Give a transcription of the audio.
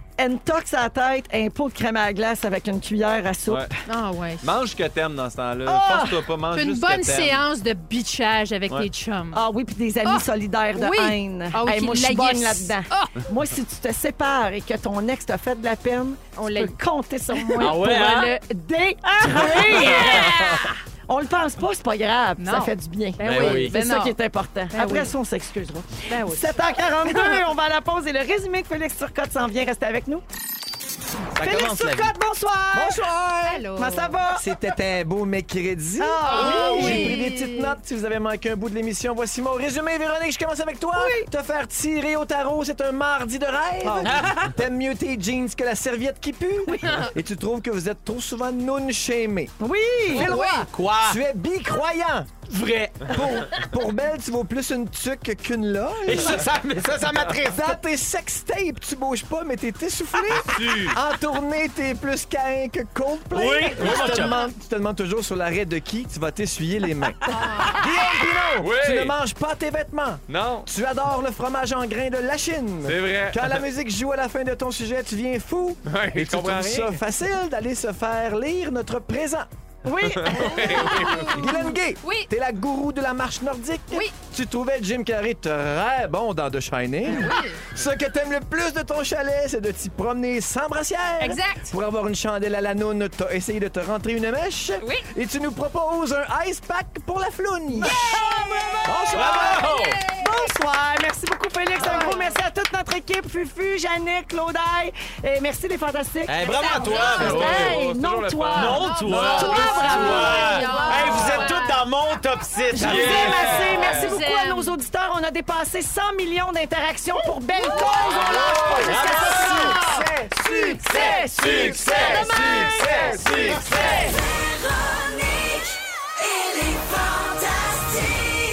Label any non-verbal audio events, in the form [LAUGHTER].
une tox à la tête, un pot de crème à glace avec une cuillère à soupe. Ouais. Ah, ouais. Mange ce que t'aimes dans ce temps-là. Ah! Force-toi pas, mange Une juste bonne ce que t'aimes. séance de bitchage avec Ouais. tes chums. Ah oui, puis des amis Ah, solidaires de oui. haine. Ah oui, Hey, qui moi, je suis la bonne yes. là-dedans. Ah! Moi, si tu te sépares et que ton ex t'a fait de la peine, On on tu la- peux compter sur moi Ah pour ouais, hein? le détruire. On le pense pas, c'est pas grave. Non. Ça fait du bien. Ben, Ben oui, oui. C'est ben ça non. qui est important. Ben Après oui. ça, on s'excusera. Ben oui. 7h42, on va à la pause et le résumé de Félix Turcotte s'en vient. Restez avec nous. ça Félix commence la vie. Turcotte, bonsoir! Bonsoir! Allô. Comment ça va? C'était un beau mercredi. Ah oui. J'ai pris des petites notes si vous avez manqué un bout de l'émission. Voici mon résumé, Véronique. Je commence avec toi. Te faire tirer au tarot, c'est un mardi de rêve. Ah. [LAUGHS] T'aimes mieux tes jeans que la serviette qui pue. Et tu trouves que vous êtes trop souvent non-shamés. Oui! Fais-le voir. Quoi? Ah. Tu es bicroyant. Vrai. Pour, pour Belle, tu vaux plus une tuque qu'une loge. Et ça, ça, mais ça, ça m'attriste. Dans tes sextapes, tu bouges pas, mais t'es [LAUGHS] essoufflé. en tournée, t'es plus qu'un que Coldplay. Oui, oui, mon tu, te chum. demandes, tu te demandes toujours sur l'arrêt de qui tu vas t'essuyer les mains. Ah. Guillaume Pinot, Oui. tu ne manges pas tes vêtements. Non, Tu adores le fromage en grains de la Chine. c'est vrai. Quand [LAUGHS] la musique joue à la fin de ton sujet, tu viens fou. Ouais, je et tu trouves comprends rien. ça facile d'aller se faire lire notre présent. Oui! Guylaine Gay, Oui. t'es la gourou de la marche nordique. Oui. Tu trouvais Jim Carrey très bon dans The Shining. Ce que t'aimes le plus de ton chalet, c'est de t'y promener sans brassière. Exact. Pour avoir une chandelle à la noune, t'as essayé de te rentrer une mèche. Oui. Et tu nous proposes un ice pack pour la floune. Bonsoir. Bravo! [LAUGHS] Bonsoir! Merci beaucoup, Félix. Un gros merci à toute notre équipe, Fufu, Jannick, Claudaille. Et merci les fantastiques. Eh, bravo à toi, Hey, bravo. oh, c'est toujours non, le toi! fun. Non, toi. Toi, bravo. Toi. Hey, vous êtes toutes dans mon top 6. Je vous aime assez. Merci Je vous beaucoup à aime. nos auditeurs. On a dépassé 100 millions d'interactions pour Belle Cause. On lâche pas jusqu'à Bravo. ça. Succès, succès. Succès, Succès, succès, succès. Véronique, elle est fantastique.